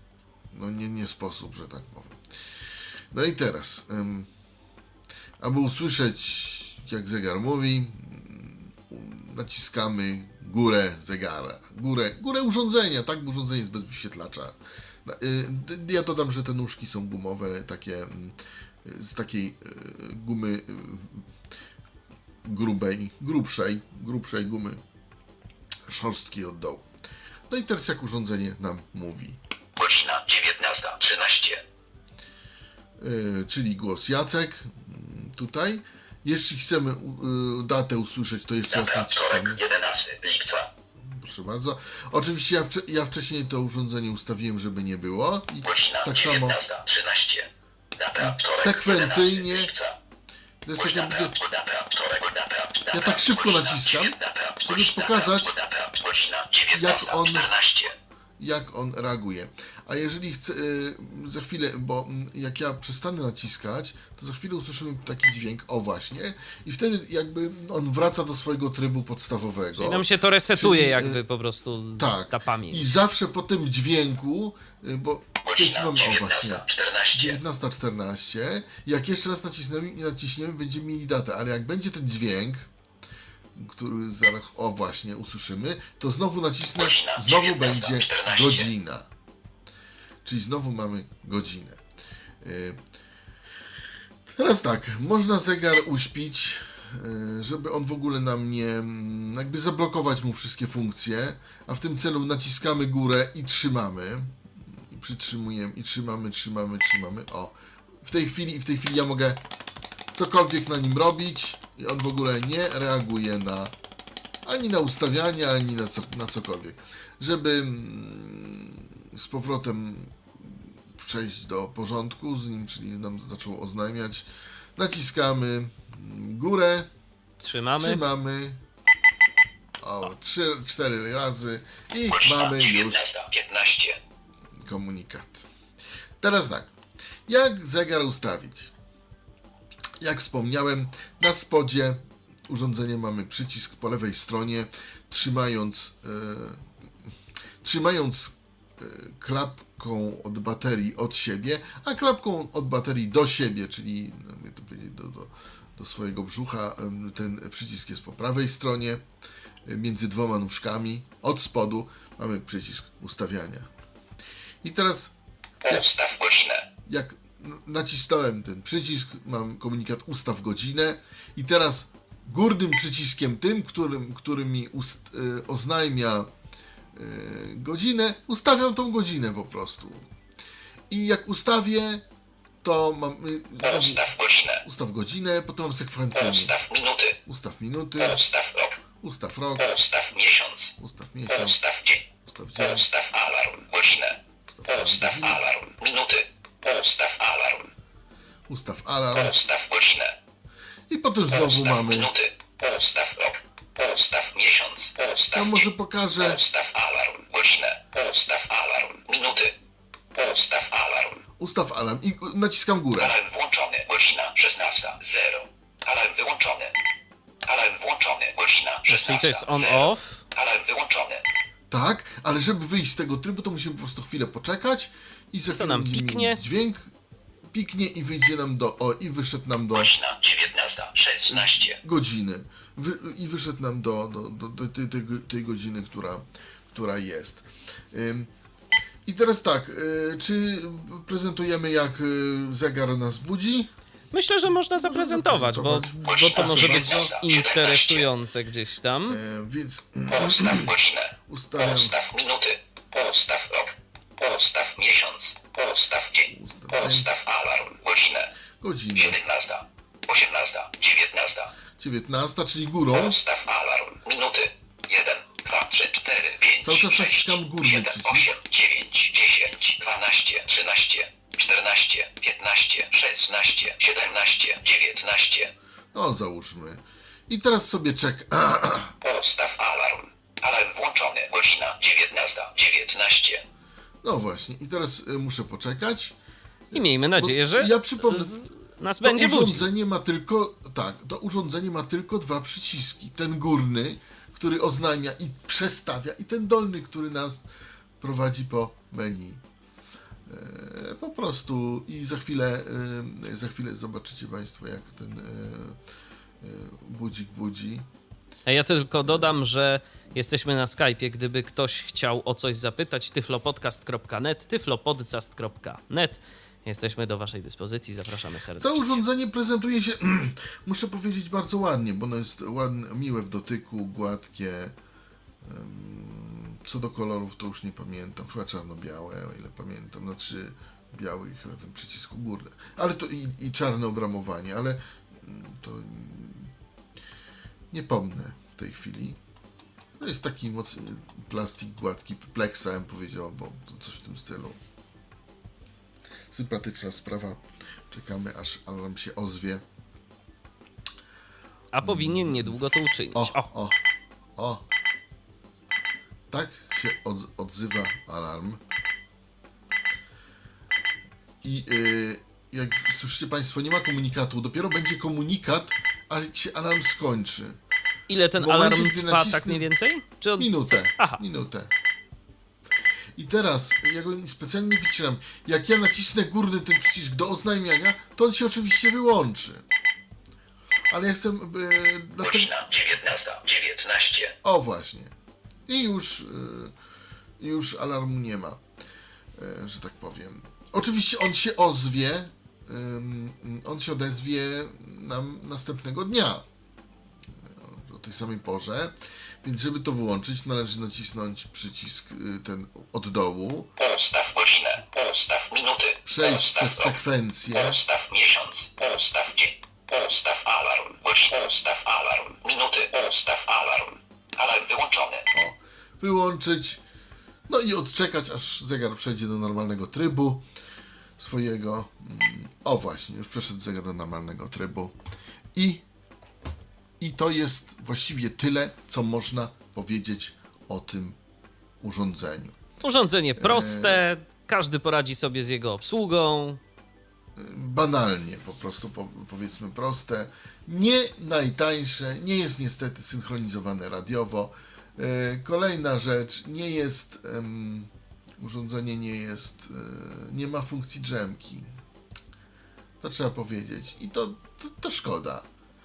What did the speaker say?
No nie, nie sposób, że tak powiem. No i teraz, ym, aby usłyszeć, jak zegar mówi, naciskamy górę zegara, górę, górę urządzenia, tak, bo urządzenie jest bez wyświetlacza. Y, Ja dodam, że te nóżki są gumowe, takie mm, z takiej y, gumy y, grubej, grubszej, grubszej gumy, szorstkiej od dołu. No i teraz jak urządzenie nam mówi. Godzina 19.13. y, czyli głos Jacek mm, tutaj. Jeśli chcemy y, datę usłyszeć, to jeszcze raz naciskamy. wtorek 11 lipca. Proszę bardzo. Oczywiście ja, ja wcześniej to urządzenie ustawiłem, żeby nie było. I tak samo 19.13. Data wtorek sekwencyjnie 11 lipca. to jest tak jakby, Ja tak szybko naciskam, żeby pokazać, jak on- 19.14. jak on reaguje. A jeżeli chce, y, za chwilę, bo mm, jak ja przestanę naciskać, to za chwilę usłyszymy taki dźwięk, o właśnie, i wtedy jakby on wraca do swojego trybu podstawowego. I nam się to resetuje Czyli, y, jakby po prostu Tak. ta pamięć. I zawsze po tym dźwięku, y, bo Godzina mamy, o właśnie, 19.14. 19.14, jak jeszcze raz nacisniemy, naciśniemy, będziemy mieli datę, ale jak będzie ten dźwięk, który zaraz, o właśnie, usłyszymy, to znowu nacisnę, Godzina znowu będzie 19:14. godzina. Czyli znowu mamy godzinę. Y, Teraz tak, można zegar uśpić, y, żeby on w ogóle nam nie, mm, jakby zablokować mu wszystkie funkcje, a w tym celu naciskamy górę i trzymamy. I przytrzymujemy, i trzymamy, trzymamy, trzymamy. O, w tej chwili, w tej chwili ja mogę cokolwiek na nim robić i on w ogóle nie reaguje na ani na ustawianie, ani na, co, na cokolwiek. Żeby mm, z powrotem przejść do porządku z nim, czyli nam zaczął oznajmiać, naciskamy górę, Trzymamy. trzymamy o, trzy, cztery razy i mamy już 19.15. komunikat. Teraz tak, jak zegar ustawić? Jak wspomniałem, na spodzie urządzenia mamy przycisk po lewej stronie, trzymając, e, trzymając e, klapką od baterii od siebie, a klapką od baterii do siebie, czyli no, do, do, do swojego brzucha, ten przycisk jest po prawej stronie, e, między dwoma nóżkami, od spodu mamy przycisk ustawiania. I teraz Ustaw godzinę. jak nacisnąłem ten przycisk, mam komunikat ustaw godzinę i teraz górnym przyciskiem tym, którym, który mi ust, y, oznajmia y, godzinę, ustawiam tą godzinę po prostu. I jak ustawię, to mam y, Ustaw godzinę. ustaw godzinę, potem mam sekwencyjnie. Ustaw minuty. Ustaw minuty, Ustaw rok. ustaw rok, Ustaw miesiąc. ustaw miesiąc, Ustaw dzień. ustaw dzień, Ustaw alarm. Godzinę. ustaw Ustaw alarm. Minuty. Ustaw alarm. ustaw alarm Ustaw godzinę. I potem znowu mamy, minuty. Ustaw rok. Ustaw miesiąc. Ustaw ja może pokażę, Ustaw alarm. Godzinę. Ustaw alarm. Minuty. Ustaw alarm. ustaw alarm i naciskam górę. Alarm włączony. Godzina 16.00. Alarm wyłączony. Alarm włączony. Godzina godzina Czyli 16. to jest on-off. Alarm wyłączony. Tak, ale żeby wyjść z tego trybu, to musimy po prostu chwilę poczekać i za chwilę nam będzie piknie. dźwięk, piknie i wyjdzie nam do, o i wyszedł nam do Godzina 19. 16. godziny. Wy, I wyszedł nam do, do, do, do tej, tej, tej godziny, która, która jest. Ym, I teraz tak, y, czy prezentujemy jak y, zegar nas budzi? Myślę, że można zaprezentować, bo, bo to może być interesujące gdzieś tam. E, więc Ustaw godzinę. ustawiam. Ustaw minuty. Ustaw rok. Ustaw miesiąc. Ustaw dzień. Ustaw alarm. Godzinę. Godzinę 17. 18. 19. 19, czyli górą. Ustaw alarm. Minuty. 1, 2, 3, 4, 5, Cały czas 6, naciskam górny 7, przycisk. 8, 9, 10, 12, 13, 14, 15, 16, 17, 19. No załóżmy. I teraz sobie czek. Ustaw alarm. Alarm włączony. Godzina 19, 19. No właśnie. I teraz y, muszę poczekać. I miejmy nadzieję, że Ja przypomnę. z, nas To będzie urządzenie ma tylko. Tak, to urządzenie ma tylko dwa przyciski. Ten górny, który oznajmia i przestawia, i ten dolny, który nas prowadzi po menu. E, po prostu i za chwilę, e, za chwilę zobaczycie Państwo, jak ten e, budzik budzi. Ja tylko dodam, że jesteśmy na Skype'ie, gdyby ktoś chciał o coś zapytać, tyflopodcast.net, tyflopodcast.net. Jesteśmy do waszej dyspozycji, zapraszamy serdecznie. Całe urządzenie prezentuje się, muszę powiedzieć, bardzo ładnie, bo ono jest ładne, miłe w dotyku, gładkie. Co do kolorów to już nie pamiętam, chyba czarno-białe, o ile pamiętam, znaczy biały chyba ten przycisk górny. Ale to i, i czarne obramowanie, ale mm, to nie pomnę w tej chwili. To jest taki mocny plastik gładki, plexa, bym powiedział, to coś w tym stylu. Sympatyczna sprawa. Czekamy, aż alarm się ozwie. A powinien niedługo to uczynić. O, O, o, o. Tak się odz- odzywa alarm. I y, jak słyszycie Państwo, nie ma komunikatu. Dopiero będzie komunikat, a się alarm skończy. ile ten momencie, alarm gdy trwa nacisnę- tak mniej więcej? Czy on... Minutę. Aha. Minutę. I teraz, ja go specjalnie wycinam. Jak ja nacisnę górny ten przycisk do oznajmiania, to on się oczywiście wyłączy. Ale ja chcę. Dlatego, Godzina 19, 19. O właśnie. I już, y, już alarmu nie ma, y, że tak powiem. Oczywiście on się ozwie, on się odezwie nam następnego dnia o tej samej porze, więc żeby to wyłączyć należy nacisnąć przycisk y, ten od dołu, Ustaw godzinę. Ustaw minuty. przejść Ustaw przez sekwencję, Ustaw miesiąc. Ustaw dzień. Ustaw alarm. Godzina. Ustaw alarm. Minuty. Ustaw alarm. Alarm wyłączony. o, wyłączyć, no i odczekać, aż zegar przejdzie do normalnego trybu swojego. Mm, O właśnie, już przeszedł do normalnego trybu. I, I to jest właściwie tyle, co można powiedzieć o tym urządzeniu. Urządzenie proste, E. każdy poradzi sobie z jego obsługą. banalnie, po prostu po, powiedzmy proste. Nie najtańsze, nie jest niestety synchronizowane radiowo. E, Kolejna rzecz, nie jest em, urządzenie nie jest, e, nie ma funkcji drzemki. To trzeba powiedzieć. I to, to, to szkoda.